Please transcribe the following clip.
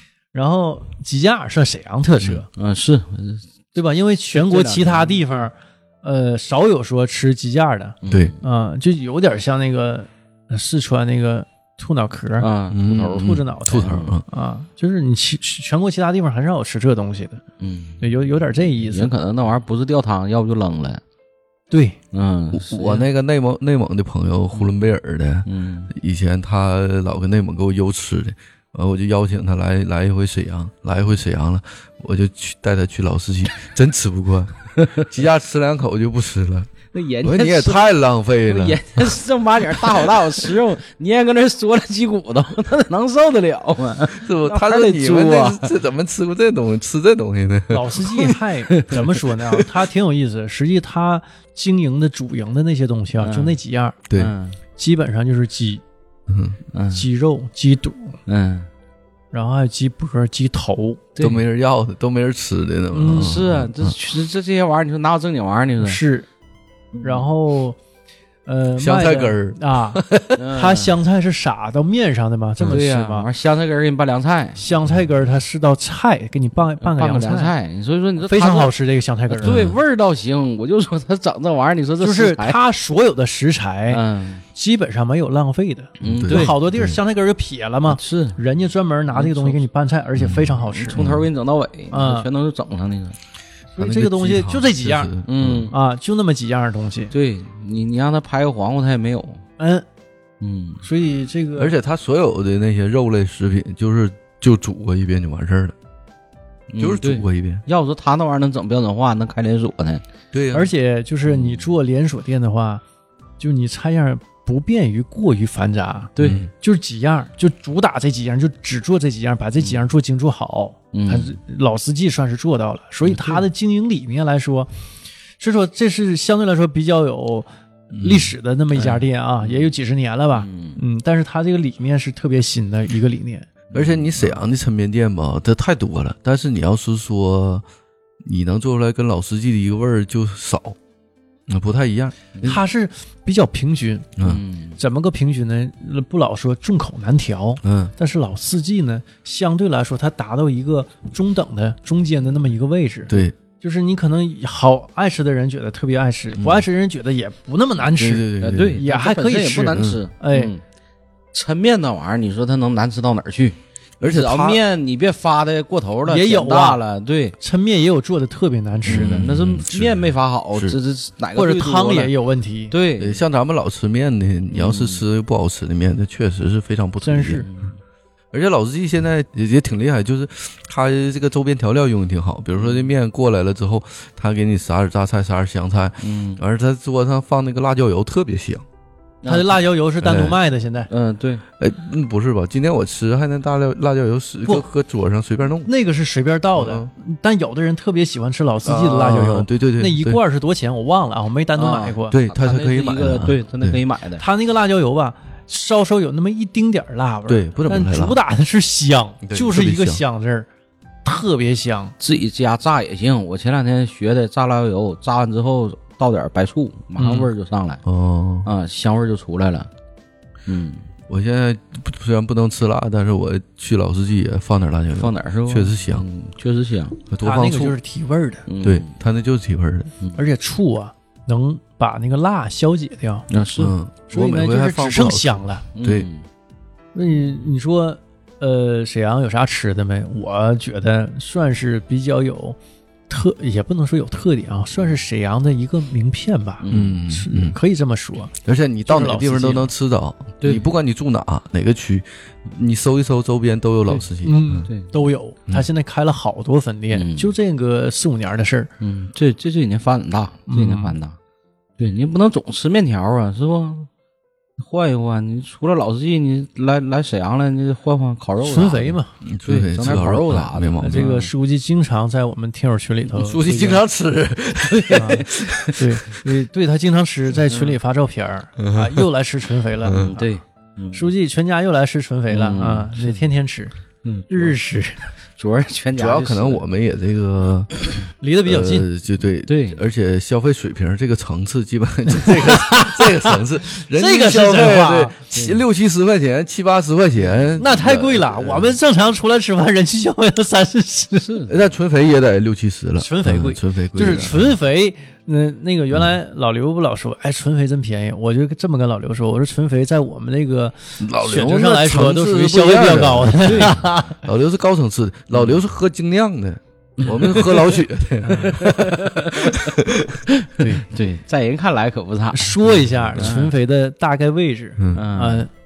然后鸡架算沈阳特色，嗯是，对吧？因为全国其他地方，呃，少有说吃鸡架的嗯对啊、就有点像那个呃四川那个兔脑壳啊啊，嗯秃头儿，兔子脑袋 兔头啊，啊，就是你其全国其他地方很少有吃这东西的，嗯，对有有点这意思人。可能那玩意儿不是吊汤，要不就扔了。对，嗯，我是我，那个内蒙内蒙的朋友呼伦贝尔的，嗯以前他老跟内蒙给我邮吃的，完我就邀请他来来一回沈阳，来一回沈阳了，我就去带他去老司机，真吃不惯， 鸡架吃两口就不吃了。 那人我说你也是太浪费人了，家正八经儿大好大好吃肉，你也搁那儿说了鸡骨头， 那能受得了啊吗？是不？那他还说得你们做啊这这怎么吃过这东西？吃这东西 呢？老司机太怎么说呢？他挺有意思。实际他经营的主营的那些东西啊，嗯就那几样，对，嗯基本上就是鸡、嗯，嗯鸡肉、鸡肚，嗯，然后还有鸡脖、鸡头。对都没人要的，都没人吃的呢。嗯是啊，这这这这些玩意儿，你说哪有正经玩意儿？你说是，然后呃，香菜卖的根儿啊，它他香菜是撒到面上的吗？这么嗯吃对呀，吗？完香菜根儿给你拌凉菜，香菜根儿它是道菜，给你拌拌个拌个凉凉菜，菜，你所以说你说非常好吃，吃。这个香菜根儿，嗯对味儿倒行，我就说他整这玩意儿，你说这就是食材它所有的食材嗯基本上没有浪费的，嗯对有对，好多地儿对香菜根儿就撇了嘛，是人家专门拿这个东西给你拌菜，而且非常好吃。嗯从头给你整到尾，嗯全都是整上那个。所以这个东西就这几样，嗯啊，就那么几样东西。对你，你让他拍个黄瓜，他也没有。嗯，嗯，所以这个而且他所有的那些肉类食品，就是就煮过一遍就完事儿了，嗯就是煮对。过一遍。要我说他那玩意儿能整标准化，能开连锁呢。对呀，而且就是你做连锁店的话，就你菜样不便于过于繁杂，对嗯就是几样，就主打这几样，就只做这几样，把这几样做精做好。嗯他是老司机算是做到了，所以他的经营理念来说，是说这是相对来说比较有历史的那么一家店啊，也有几十年了吧。嗯嗯，但是他这个理念是特别新的一个理念，而且你沈阳的抻面店吧，它太多了，但是你要是说你能做出来跟老司机的一个味儿就少，那不太一样。它是比较平均，嗯嗯，怎么个平均呢？不老说众口难调，嗯但是老四季呢，相对来说它达到一个中等的中间的那么一个位置，对就是你可能好爱吃的人觉得特别爱吃，嗯不爱吃的人觉得也不那么难对吃。对呃对对，也它还本可以身也吃不难吃，哎嗯，抻面那玩意儿，你说它能难吃到哪儿去？而且只要它面你别发的过头了，也有剪大啊了，对，抻面也有做的特别难吃的，嗯那是是面没发好，是这这哪个或者最多汤了也有问题。呃对，像咱们老吃面的，你要是吃不好吃的面，那确实是非常不推嗯真荐。是而且老司机现在也也挺厉害，就是他这个周边调料用的挺好。比如说嗯这面过来了之后，他给你撒点榨菜，撒点香菜，嗯，完事他桌上放那个辣椒油特别香。它的辣椒油是单独卖的，现在、嗯对，哎，嗯，不是吧？今天我吃还那大料辣椒油是不搁搁桌上随便弄那个是随便倒的，但有的人特别喜欢吃老司机的辣椒油，嗯啊对对对，那一罐是多少钱我忘了啊，我没单独买过。对，对它那可是以一买个的，啊对，它那可以买的，它那个辣椒油吧，稍稍有那么一丁点儿辣味儿，对不怎么但太辣主打的是香，对就是一个特别香字儿，特别香。自己家榨也行。我前两天学的榨辣椒油，榨完之后倒点白醋，马上嗯味儿就上来，哦，啊，香味儿就出来了。嗯，我现在不虽然不能吃辣，但是我去老司机也放点辣椒油，放哪儿是不？确实香，嗯，确实香。它多那放个醋。就是提味儿的，嗯对，，它那就是提味儿的。而且醋啊能把那个辣消解掉，那是嗯，所我以呢每就回还是放只不剩少香了。对嗯那你你说，呃，沈阳有啥吃的没？我觉得算是比较有特，也不能说有特点啊，算是沈阳的一个名片吧，嗯是嗯，可以这么说。而且你到就是哪个老地方司都机能吃着，对你不管你住哪哪个区，你搜一搜周边都有老司机。嗯，对，都有。他现在开了好多分店，嗯就这个四五年的事儿。嗯，这这这几年发展大，这几年发展大。嗯对你不能总吃面条啊，是不？换一换，你除了老司机，你来来沈阳了，你换换烤肉啥的。纯肥嘛，嗯，对，对吃整点烤烤肉啊啥的没毛嗯这病。个书记经常在我们听友群里头，嗯书记经常吃，啊对对对，他经常吃，在群里发照片儿啊，又来吃纯肥了，嗯，对，书记全家又来吃纯肥了嗯啊，得天天吃，嗯，日日吃，昨儿全家 主要就可是能我们也这个离得比较近。呃就对对而且消费水平这个层次，基本上就这个这个层 次，人均这个是消费真话对七六七十块钱，七八十块钱，那太贵了，我们正常出来吃饭，人均消费都三四十，是那纯肥也得六七十了，纯肥贵嗯纯肥贵就了，是纯肥。那那个原来老刘不老说，哎，纯肥真便宜。我就这么跟老刘说，我说纯肥在我们那个老选刘择上那来说层都次属于是不消一费样比较高的。 对，老刘是高层次的，老刘是喝精酿的，我们喝 老雪的。对对，在人看来可不差。说一下纯肥的大概位置，嗯啊嗯，，